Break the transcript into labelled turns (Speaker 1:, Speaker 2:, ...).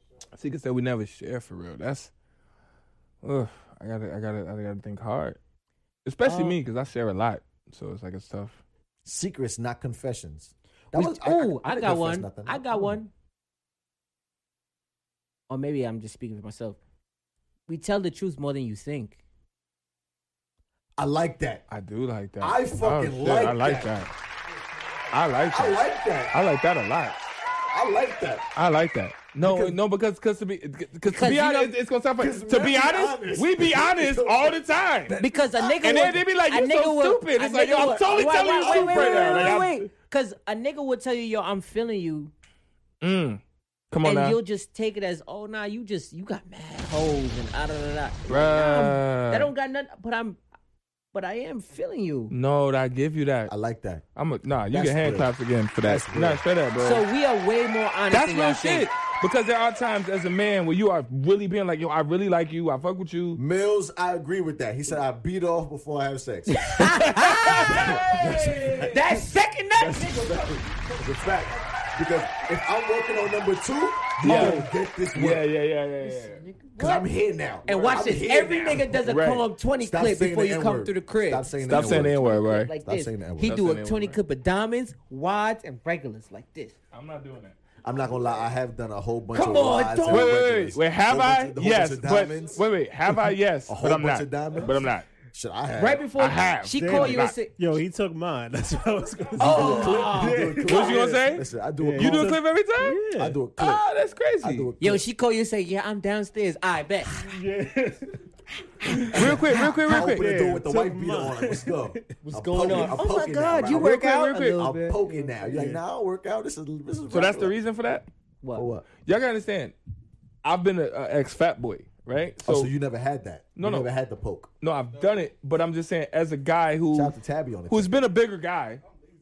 Speaker 1: secrets that we never share for real. That's, ugh, I gotta, I gotta, I gotta think hard. Especially
Speaker 2: Uh,
Speaker 1: me, because I share a lot, so it's like it's tough.
Speaker 3: Secrets, not confessions.
Speaker 2: Which- ooh, Oh, I,
Speaker 3: didn't
Speaker 2: got
Speaker 3: confess
Speaker 2: one.
Speaker 3: nothing.
Speaker 2: I got
Speaker 3: Mm.
Speaker 2: one. Or maybe I'm just speaking for myself. We tell the truth more than you think.
Speaker 3: I like that.
Speaker 1: I do like that. Oh,
Speaker 3: I fucking
Speaker 1: shit,
Speaker 3: like
Speaker 1: I like
Speaker 3: that.
Speaker 1: that. I like
Speaker 3: I
Speaker 1: that.
Speaker 3: like that.
Speaker 1: I like that a lot.
Speaker 3: I like that.
Speaker 1: I like that. No, no, because because to be because to be
Speaker 2: you know-
Speaker 1: honest, it's gonna sound funny.
Speaker 3: 'Cause
Speaker 1: To be
Speaker 3: let's be
Speaker 1: honest,
Speaker 3: honest.
Speaker 1: we be honest all the time.
Speaker 2: Because a nigga
Speaker 1: And
Speaker 2: would,
Speaker 1: then they be like,
Speaker 2: a
Speaker 1: "You so
Speaker 2: nigga would-
Speaker 1: stupid."
Speaker 2: a
Speaker 1: It's like,
Speaker 2: nigga
Speaker 1: yo, I'm
Speaker 2: would-
Speaker 1: totally
Speaker 2: wait,
Speaker 1: telling
Speaker 2: wait,
Speaker 1: you
Speaker 2: wait,
Speaker 1: truth
Speaker 2: wait,
Speaker 1: right
Speaker 2: wait,
Speaker 1: now. Like,
Speaker 2: Wait,
Speaker 1: I'm-
Speaker 2: wait, Because a nigga would tell you, yo, I'm feeling you,
Speaker 1: Mm. Come on
Speaker 2: and
Speaker 1: now,
Speaker 2: you'll just take it as, oh nah, you just you got mad hoes and ah, da da da.
Speaker 1: Bruh.
Speaker 2: That don't got nothing. But I'm, but I am feeling you.
Speaker 1: No, I give you that.
Speaker 3: I like that.
Speaker 1: I'm a nah. You
Speaker 3: That's
Speaker 1: get hand
Speaker 3: real.
Speaker 1: claps again for that.
Speaker 3: That's real.
Speaker 1: Nah, straight up, bro.
Speaker 2: So we are way more honest.
Speaker 1: That's
Speaker 2: than
Speaker 1: real
Speaker 2: y'all think.
Speaker 1: shit. Because there are times as a man where you are really being like, yo, I really like you. I fuck with you.
Speaker 3: Mills, I agree with that. He said I beat off before I have sex.
Speaker 2: That second nut.
Speaker 3: It's a fact. Because if I'm working on number two, you
Speaker 1: Yeah.
Speaker 3: gonna get this
Speaker 1: Yeah,
Speaker 3: work.
Speaker 1: yeah, yeah, yeah, yeah.
Speaker 3: Because I'm here now.
Speaker 2: And watch
Speaker 3: I'm
Speaker 2: this.
Speaker 3: here
Speaker 2: Every
Speaker 3: now.
Speaker 2: nigga does a
Speaker 1: Right.
Speaker 2: come up twenty
Speaker 3: Stop
Speaker 2: clip
Speaker 3: saying
Speaker 2: before
Speaker 3: the
Speaker 2: you come
Speaker 3: N-word.
Speaker 2: through the crib.
Speaker 3: Stop saying
Speaker 1: Stop saying the N word, bro.
Speaker 2: like
Speaker 3: Stop
Speaker 2: this.
Speaker 3: saying the N-word.
Speaker 2: He
Speaker 3: Stop
Speaker 2: do
Speaker 1: saying the
Speaker 2: a
Speaker 1: N-word.
Speaker 2: twenty clip of diamonds, wides, and regulars like this.
Speaker 1: I'm not doing that.
Speaker 3: I'm not gonna lie. I have done a whole bunch
Speaker 2: Come
Speaker 3: of
Speaker 2: on,
Speaker 3: lies
Speaker 2: don't-
Speaker 3: and
Speaker 1: Wait, wait,
Speaker 3: regulars.
Speaker 1: wait, wait. Have
Speaker 3: Whole bunch
Speaker 1: I?
Speaker 3: of- whole
Speaker 1: yes,
Speaker 3: bunch of
Speaker 1: but
Speaker 3: diamonds.
Speaker 1: wait, wait. Have I? Yes,
Speaker 3: A
Speaker 1: but
Speaker 3: whole
Speaker 1: I'm
Speaker 3: bunch
Speaker 1: not.
Speaker 3: of diamonds?
Speaker 1: But I'm not.
Speaker 3: Shit, I have.
Speaker 2: Right before
Speaker 1: I have.
Speaker 2: she
Speaker 1: Damn
Speaker 2: called
Speaker 1: it.
Speaker 2: you and said,
Speaker 4: Yo, he took mine. That's what I was going to say.
Speaker 2: "Oh,
Speaker 3: I do a clip.
Speaker 1: What you gonna say?
Speaker 3: Listen, I do a
Speaker 1: You do a
Speaker 3: clip.
Speaker 1: clip every time?
Speaker 3: I do a clip.
Speaker 1: Oh, that's crazy.
Speaker 3: I do a clip.
Speaker 2: Ah, yo." She called you and say, "Yeah, I'm downstairs. I bet."
Speaker 1: Real quick, real quick,
Speaker 3: I
Speaker 1: real
Speaker 3: open the
Speaker 1: quick.
Speaker 3: door with the
Speaker 4: Took
Speaker 3: white beater on.
Speaker 4: mine.
Speaker 3: Like, what's up? What's
Speaker 2: going on? Oh my God, you
Speaker 3: I'm
Speaker 2: work
Speaker 3: poking-
Speaker 2: out
Speaker 1: real
Speaker 2: a
Speaker 1: quick.
Speaker 2: little
Speaker 3: I'm
Speaker 2: bit.
Speaker 3: poking now. You're like, nah, I don't work out. This is this is.
Speaker 1: So that's the reason for that.
Speaker 3: For what?
Speaker 1: Y'all gotta understand. I've been an ex fat boy, right? So,
Speaker 3: oh, so you never had that?
Speaker 1: No,
Speaker 3: you
Speaker 1: no.
Speaker 3: never had the poke.
Speaker 1: no, I've done it, but I'm just saying, as a guy
Speaker 3: Shout
Speaker 1: who
Speaker 3: out to Tabby on it.
Speaker 1: who's been a bigger guy,